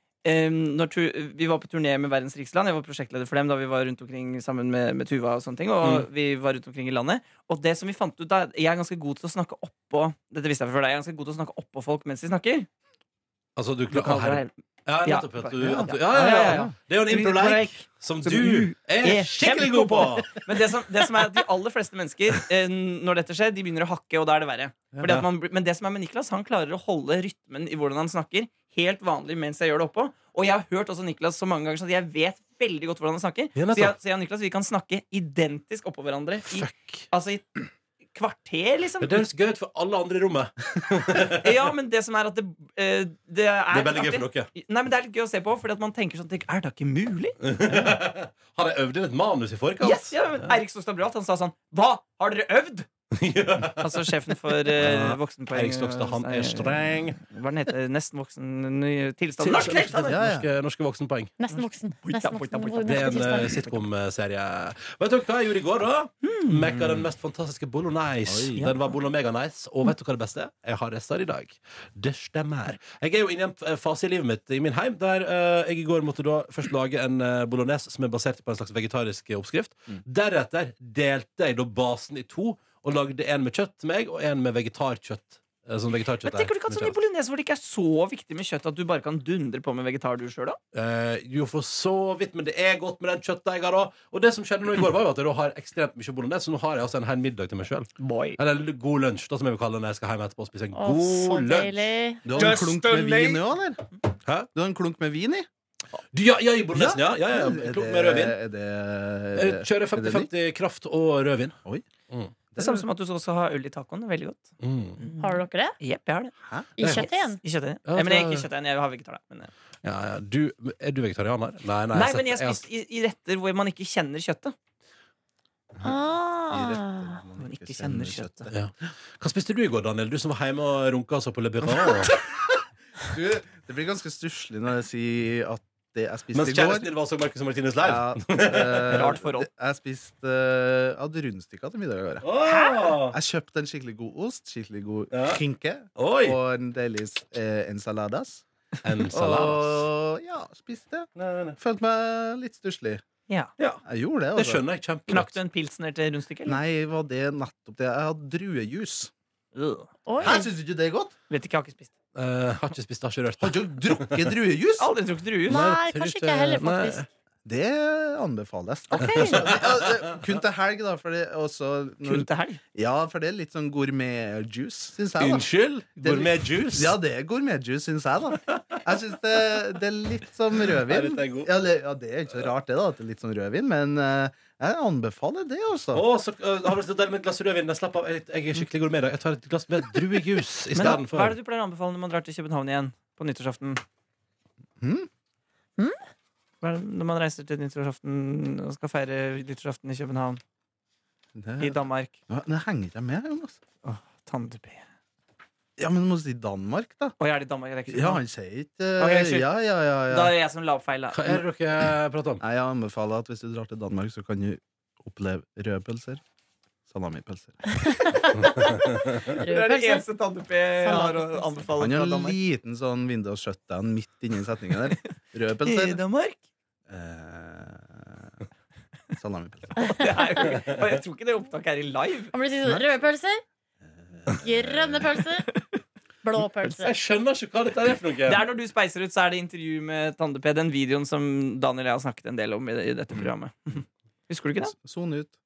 eh, når tu, vi var på turné med Verdens rikesland, jeg var prosjektleder for dem da vi var rundt omkring sammen med, med Tuva og sånne ting. Og vi var rundt omkring i landet Og det som vi fant ut da Jeg er ganske god til å snakke oppå Dette visste jeg fra før, da, jeg er ganske god til å snakke oppå folk mens de snakker. Altså, du Lokal- klarer Ja, nettopp. at du- at du- Ja, ja, ja. ja. Det er jo en impro-leik som du er skikkelig god på! Men det som, det som er at de aller fleste mennesker, eh, når dette skjer, de begynner å hakke, og da er det verre. Fordi at man, blir- men det som er med Niklas, han klarer å holde rytmen i hvordan han snakker, helt vanlig mens jeg gjør det oppå. Og jeg har hørt også Niklas så mange ganger, så jeg vet veldig godt hvordan han snakker. Ja, så, nettopp. jeg, så jeg og Niklas, vi kan snakke identisk oppå hverandre. I, Fuck. altså i kvarter, liksom. Men det høres gøy ut for alle andre i rommet. Ja, men det som er at det, eh, det er Det er veldig gøy artig. for dere. Nei, men det er litt gøy å se på, fordi at man tenker sånn tenker, Er det ikke mulig? Har jeg øvd inn et manus i forkant? Yes, ja, men Eirik Stokstad Bralt han sa sånn Hva? Har dere øvd? Altså sjefen for uh, voksenpoeng. Eirik Stokstad, han eh, er streng. Hva den heter Nesten voksen ny tilstand. Norske, Norsk tilstand! Ja, ja. norske, norske voksenpoeng. Nesten voksen. Nesten boita, boita. voksen. Det er en eh, Nesten sitcom-serie. Vet dere hva jeg gjorde i går, da? Hmm. Mekka den mest fantastiske bolognese. Oi. Den var bolognese. Og vet du hva det beste er? Jeg har rester i dag. Det stemmer. Jeg er jo inne i en f- eh, fase i livet mitt i min heim der eh, jeg i går måtte da først lage en eh, bolognese som er basert på en slags vegetarisk eh, oppskrift. Mm. Deretter delte jeg da basen i to og lagde en med kjøtt til meg og en med vegetarkjøtt eh, Sånn vegetarkjøtt Men tenker du ikke at sånn i bolognese hvor det ikke er så viktig med kjøtt, at du bare kan dundre på med vegetar du sjøl, da? Eh, jo, for så vidt, men det er godt med den kjøttdeiga, da. Og det som skjedde nå i går, var jo at jeg da har ekstremt mye bolognese, så nå har jeg altså en hel middag til meg sjøl. Boy. Eller en god lunsj, da, som jeg vil kalle det når jeg skal hjem etterpå og spise eh, en Å, så god lunsj. deilig. Du har en Just klunk a med vin i òg, eller? Hæ? Du har en klunk med vin i? Du, ja, ja, i bolognesen, ja. ja, ja, Er ja. det- Klump med rødvin. Er det, er Jeg det, kjører er det nytt? 50-50 kraft og rødvin. Oi. Mm. Det er samme som at du også har øl i tacoen. Veldig godt. Mm. Har dere det? Jepp, jeg har det. I kjøttdeigen? I kjøttdeigen. Ja, Nei, men jeg, det er- ikke kjøttdeigen, jeg har vegetar, da. Men, eh. Ja, ja. Du, er du vegetarianer? Nei, nei. Nei, sett- men jeg har- spiser i, i retter hvor man ikke kjenner kjøttet. I Ah. retter Man ikke kjenner kjøttet. ja. Hva spiste du i går, Daniel? Du som var hjemme og runka og så på Le Bureau. Du, det blir ganske stusslig når jeg sier at det jeg spiste Mens i kjæresten går din var og så Marcus og Martinus live. ja, eh, Rart forhold. Jeg spiste eh, jeg hadde rundstykker til middag i går. jeg. Åh! Jeg kjøpte en skikkelig god ost, skikkelig god Ja. skinke Oi! og en deilig eh, ensaladas. En salat. Og ja, spiste. Nei, nei, nei. Følte meg litt stusslig. Ja. Jeg gjorde det. Det Altså. skjønner jeg Knakk kjempegodt. du en pilsner til rundstykket? eller? Nei, var det nettopp det? Jeg hadde druejus. Øh. Oi. Hæ, Syns du ikke det er godt? Vet ikke, jeg har ikke spist. Eh, har ikke spist, har ikke rørt. Har du ikke drukket druejus? Aldri drukket druer. Nei, tror kanskje ikke- ikke eh, jeg heller, nei. faktisk. Det anbefales. Ok. Ja, Kun til helg, da. For det, er også, når, Kun til helg. ja, for det er litt sånn gourmetjuice, syns jeg. da Unnskyld? Det- Gourmet juice? Ja, det er gourmetjuice, syns jeg, da. Jeg synes det, det er litt som Ja, rødvin. dette er god. Ja, det, ja, det er ikke så rart, det, da. At det er litt som rødvin, men eh, jeg anbefaler det, altså. Å, så eh, har du lyst til å dele med et glass rødvin? Nei, Slapp av, jeg, jeg er skikkelig gourmet. i dag. Jeg tar et glass med druejuice Men hva er istedenfor. det du pleier å anbefale når man drar til København igjen på nyttårsaften? Hmm? Hm? Hm? Hva er det Når man reiser til nyttårsaften og skal feire nyttårsaften i København, i Det, Danmark det henger ikke jeg med, Jonas. Tandbe. Ja, men må du si Danmark, da? Å, jeg er i Danmark, det er ikke Ja, København. han sier ikke eh, Ok, unnskyld. Ja, ja, ja. Da ja. er det jeg som la opp feil, da. Hva er det dere prater om? Nei, jeg anbefaler at hvis du drar til Danmark, så kan du oppleve røde pølser. Salamipølser. Det er det Rødpølse. eneste tannepé jeg har å anbefale Han fra har en Danmark. liten sånn Windows shutdown midt inni setningen der. Røde I pølser. Danmark? Eh, Salamipølser. Det er jo, og jeg tror ikke det opptaket er i live. Han blir sånn røde pølser, grønne pølser, blå pølser. Jeg skjønner ikke hva dette er for noe. Det er når du speiser ut, så er det intervju med Tande-P. Den videoen som Daniel og jeg har snakket en del om i, i dette programmet. Husker du ikke det? Sone ut.